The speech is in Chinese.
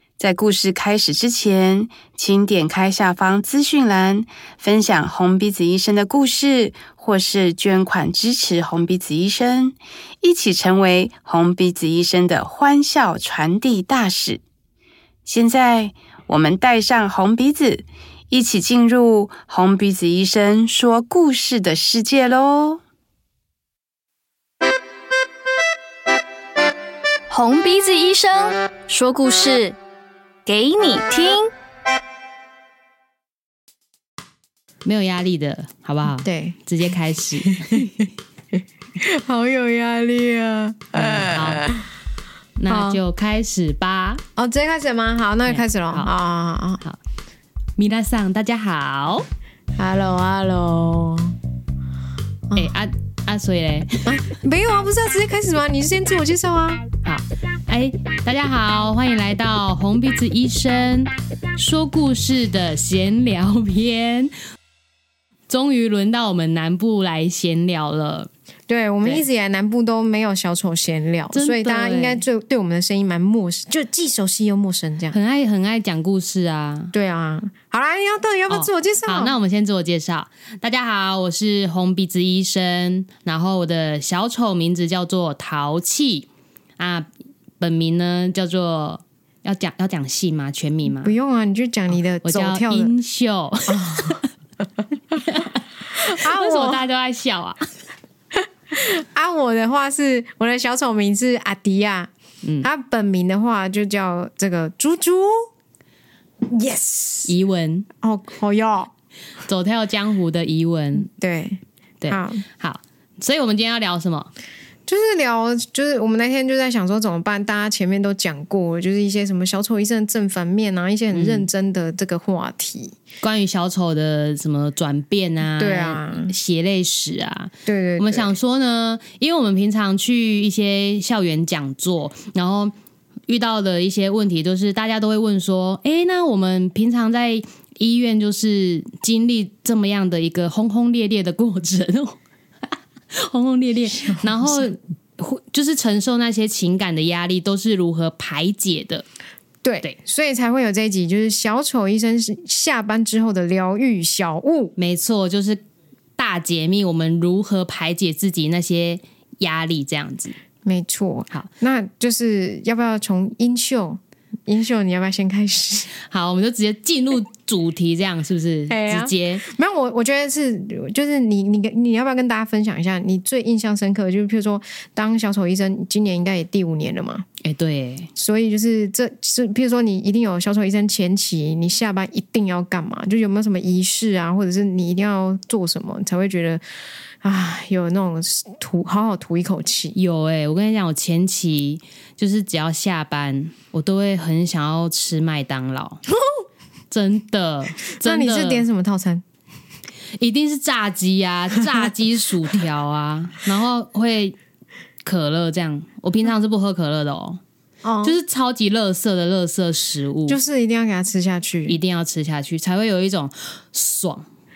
在故事开始之前，请点开下方资讯栏，分享红鼻子医生的故事，或是捐款支持红鼻子医生，一起成为红鼻子医生的欢笑传递大使。现在，我们戴上红鼻子，一起进入红鼻子医生说故事的世界喽！红鼻子医生说故事给你听。没有压力的，好不好？，嗯对，直接开始。哎好有压力啊！嗯好，那就开始吧。哦，直接开始吗？好，那就开始喽。好啊、哦、米拉桑，大家好。 ，Hello，Hello，哎、啊啊，所以嘞，没有啊，不是啊，直接开始吗？你先自我介绍啊。好，哎、大家好，欢迎来到红鼻子医生说故事的闲聊篇。终于轮到我们南部来闲聊了，对我们对一直以来南部都没有小丑闲聊，真的哎所以大家应该欸对对我们的声音蛮陌生，就既熟悉又陌生这样。很爱很爱讲故事啊。对啊，好啦，你要到底要不要哦自我介绍？好，那我们先自我介绍。大家好，我是红鼻子医生，然后我的小丑名字叫做淘气啊，本名呢叫做要讲要讲戏吗？全名吗不？用啊，你就讲你的哦哦我走叫跳的英 秀，为啊，什么我大家都在笑 啊？啊，我的话是我的小丑名是阿迪亚，嗯他本名的话就叫这个猪猪。Yes，怡文，哦，好哟，走跳江湖的怡文，对对好，好，所以我们今天要聊什么？就是聊，就是我们那天就在想说怎么办，大家前面都讲过，就是一些什么小丑医生的正反面啊，一嗯些很认真的这个话题。关于小丑的什么转变啊？对啊，血泪史啊，对对对，我们想说呢，因为我们平常去一些校园讲座，然后遇到的一些问题，就是大家都会问说：“诶，那我们平常在医院就是经历这么样的一个轰轰烈烈的过程， 轰轰烈烈，然后就是承受那些情感的压力，都是如何排解的？对对所以才会有这一集，就是小丑医生是下班之后的疗愈小物。没错，就是大解密，我们如何排解自己那些压力，这样子。”没错，好，那就是要不要从英秀？英秀，你要不要先开始？好，我们就直接进入主题，这样是不是？哎呀直接没有，我我觉得是，就是你你跟你要不要跟大家分享一下你最印象深刻的？就是譬如说，当小丑医生今年应该也第五年了嘛，哎、对，所以就是这是，譬如说你一定有小丑医生前期，你下班一定要干嘛？就有没有什么仪式啊，或者是你一定要做什么，你才会觉得啊，有那种吐好好吐一口气？有哎、我跟你讲，我前期就是只要下班，我都会很想要吃麦当 劳，真的，那真的，你是点什么套餐？一定是炸鸡 啊，炸鸡薯条啊，然后会可乐这样。我平常是不喝可乐的哦，哦就是超级垃圾的垃圾食物，就是一定要给他吃下一去。定要吃下去才会有一种爽。